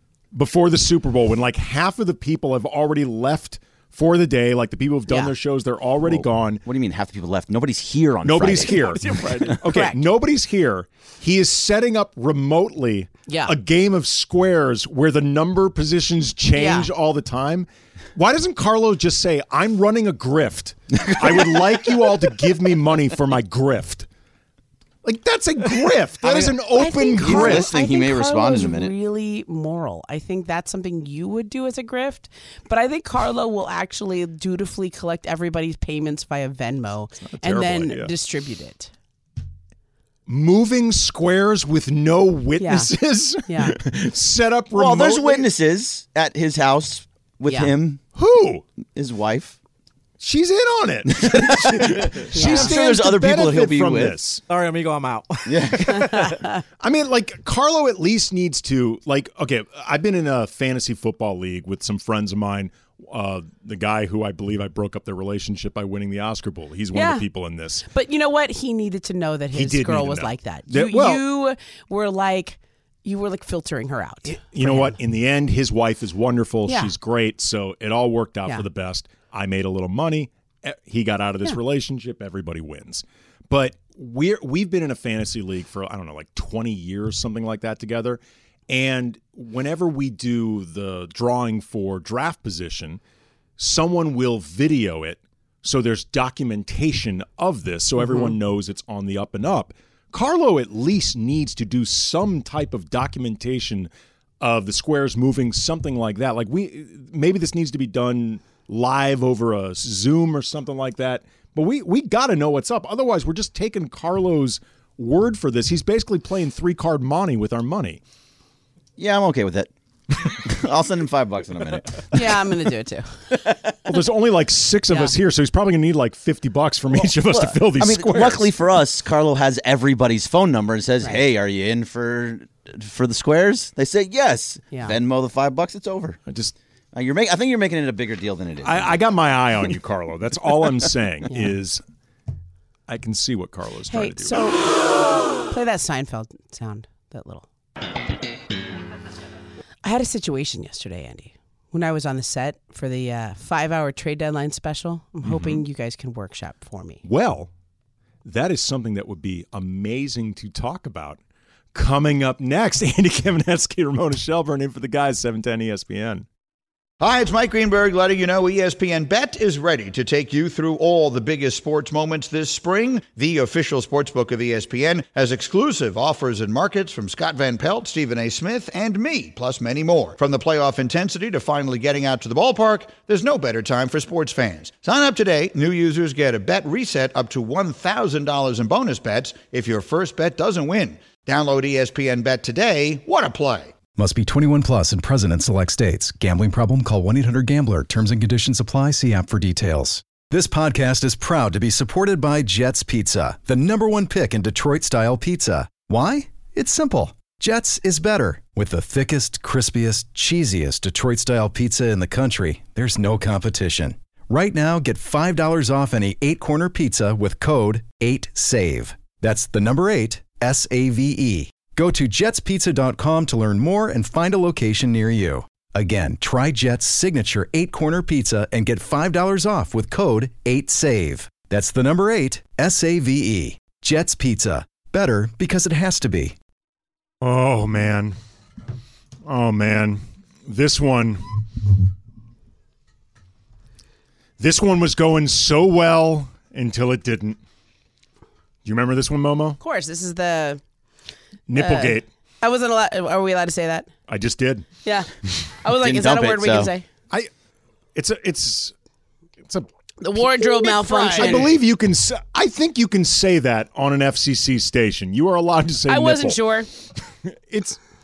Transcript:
before the Super Bowl when like half of the people have already left for the day. Like the people who've done Yeah. their shows, they're already gone. What do you mean? Half the people left. Nobody's here on. Nobody's Friday. here. okay, Correct. nobody's here. He is setting up remotely Yeah. a game of squares where the number positions change Yeah. all the time. Why doesn't Carlo just say, I'm running a grift? I would like you all to give me money for my grift. Like, that's a grift. That is an open He's Carlo- grift. listening. I He think may respond in a Carlo's minute. Really moral. I think that's something you would do as a grift, but I think Carlo will actually dutifully collect everybody's payments via Venmo and terrible then idea. distribute it. Moving squares with no witnesses. Yeah. Set up remotely. Well, there's witnesses at his house with Yeah. him, Who? his wife. She's in on it. I'm she, she sure there's stands to other people that he'll benefit be from with. This. Sorry, amigo, I'm out. I mean, like Carlo at least needs to like. Okay, I've been in a fantasy football league with some friends of mine. Uh, the guy who I believe I broke up their relationship by winning the Oscar Bowl. He's one Yeah. of the people in this. But you know what? He needed to know that his did need girl to was know. like that. Yeah, You, well- you were like, you were like filtering her out. You know what? In the end, his wife is wonderful. Yeah. She's great. So it all worked out Yeah. for the best. I made a little money. Eh, He got out of this relationship. Everybody wins. But we're we've been in a fantasy league for I don't know like 20 years, something like that together. And whenever we do the drawing for draft position, someone will video it so there's documentation of this Mm-hmm. so everyone knows it's on the up and up carlo at least needs to do some type of documentation of the squares moving something like that like we maybe this needs to be done live over a zoom or something like that but we we got to know what's up otherwise we're just taking carlo's word for this he's basically playing three card monty with our money Yeah, I'm okay with it. I'll send him five bucks in a minute. Yeah, I'm gonna do it too. Well, there's only like six of Yeah. us here, so he's probably gonna need like fifty bucks from each of us to fill these I mean, squares. luckily for us, Carlo has everybody's phone number and says, "Hey, are you in for for the squares?" They say yes. Yeah. Venmo the five bucks. It's over. I just Uh, You're make, I think you're making it a bigger deal than it is. I, I got my eye on you, Carlo. That's all I'm saying is I can see what Carlo's trying Hey, to do. so play that Seinfeld sound, that little. I had a situation yesterday, Andy, when I was on the set for the uh, five-hour trade deadline special. I'm hoping you guys can workshop for me. well, that is something that would be amazing to talk about. Coming up next, Andy Kamenetsky, Ramona Shelburne in for the guys, E 710 ESPN. Hi, it's Mike Greenberg letting you know E ESPN Bet is ready to take you through all the biggest sports moments this spring. The official sportsbook of E ESPN has exclusive offers and markets from Scott Van Pelt, Stephen A. Smith, and me, plus many more. From the playoff intensity to finally getting out to the ballpark, there's no better time for sports fans. Sign up today. New users get a bet reset up to $1,000 in bonus bets if your first bet doesn't win. Download E ESPN Bet today. What a play! Must be 21 plus and present in select states. Gambling problem? Call 1 800 Gambler. Terms and conditions apply. See app for details. This podcast is proud to be supported by Jets Pizza, the number one pick in Detroit style pizza. Why? It's simple. Jets is better. With the thickest, crispiest, cheesiest Detroit style pizza in the country, there's no competition. Right now, get $5 off any eight corner pizza with code 8SAVE. That's the number eight, S A V E. Go to jetspizza.com to learn more and find a location near you. Again, try Jet's signature eight corner pizza and get $5 off with code 8SAVE. That's the number eight, S A V E. Jet's Pizza. Better because it has to be. Oh man. Oh man. This one This one was going so well until it didn't. Do you remember this one, Momo? Of course, this is the. Nipplegate. I wasn't allowed. Are we allowed to say that? I just did. Yeah, I was like, Didn't is that a dump word it, we can so- say? I it's a it's it's a The wardrobe malfunction. I believe you can s- I think you can say that on an FCC station. You are allowed to say I wasn't nipple. sure. It's